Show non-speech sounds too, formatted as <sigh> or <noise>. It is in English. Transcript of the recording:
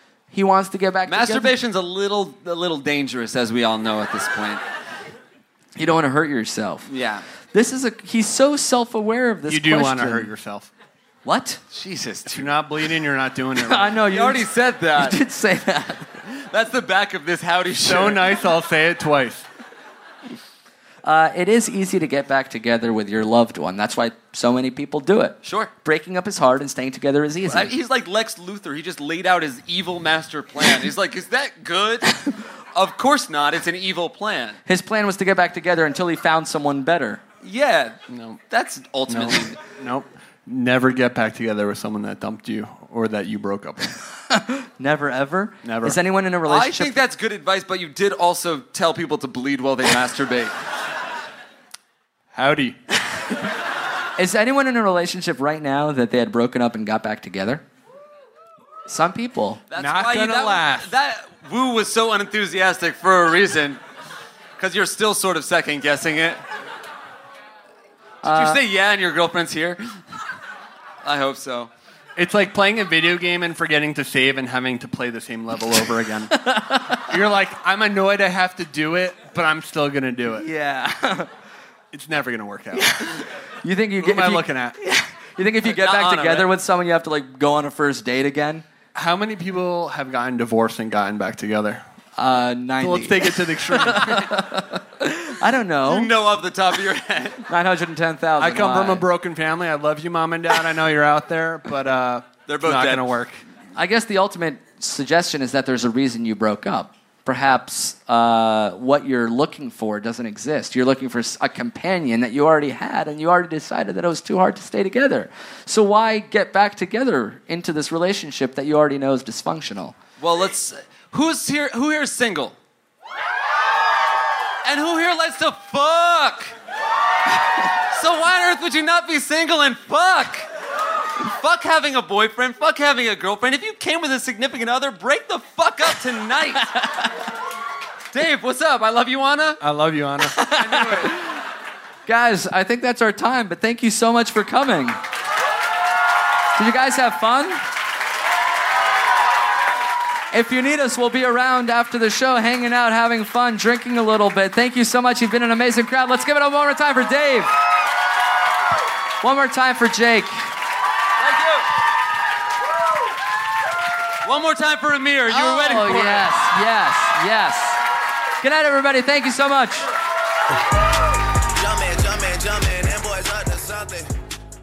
He wants to get back together. Masturbation's a little a little dangerous as we all know at this point. You don't want to hurt yourself. Yeah. This is a he's so self-aware of this You do want to question. hurt yourself. What? Jesus. If you're not bleeding, you're not doing it I right. know you, You <laughs> already said that. you did say that. That's the back of this howdy show. So nice, I'll say it twice. Uh, it is easy to get back together with your loved one. That's why so many people do it. Sure. Breaking up is hard and staying together is easy. I- He's like Lex Luthor. He just laid out his evil master plan. He's like, is that good? of course not. It's an evil plan. His plan was to get back together until he found someone better. Yeah. No. That's ultimately. Nope. Never get back together with someone that dumped you or that you broke up with. Never ever. Never. Is anyone in a I relationship? think that's good advice, but you did also tell people to bleed while they masturbate. Howdy. Is anyone in a relationship right now that they had broken up and got back together? Some people. That's Not why you- gonna that, laugh. That woo was so unenthusiastic for a reason, because you're still sort of second guessing it. Did Uh, you say yeah and your girlfriend's here? I hope so. It's like playing a video game and forgetting to save and having to play the same level <laughs> over again. You're like, I'm annoyed I have to do it, but I'm still going to do it. Yeah. <laughs> It's never going to work out. you think you Who get? am I if you, looking <laughs> at? you think if you get Not back on it, together right? with someone, you have to like go on a first date again? How many people have gotten divorced and gotten back together? Uh, ninety. Well, let's take it <laughs> to the extreme. I I don't know. You know off the top of your <laughs> head. Nine hundred and ten thousand. come from a broken family. I love you, mom and dad. I know you're out there, but uh, They're it's both not dead. going to work. I guess the ultimate suggestion is that there's a reason you broke up. Perhaps uh, what you're looking for doesn't exist. You're looking for s- a companion that you already had, and you already decided that it was too hard to stay together. So why get back together into this relationship that you already know is dysfunctional? Well, let's. Who's here? Who here is single? And who here likes to fuck? So why on earth would you not be single and fuck? Fuck having a boyfriend. Fuck having a girlfriend. If you came with a significant other, break the fuck up tonight. Dave, what's up? I love you, Anna. I love you, Anna. Guys, I think that's our time, but thank you so much for coming. Did you guys have fun? If you need us, we'll be around after the show, hanging out, having fun, drinking a little bit. Thank you so much. You've been an amazing crowd. Let's give it up one more time for Dave. One more time for Jake. Thank you. One more time for Amir. You were waiting oh, for it. yes, yes, yes. Good night, everybody. Thank you so much. Jumpin', jumpin', jumpin', them boys up to something.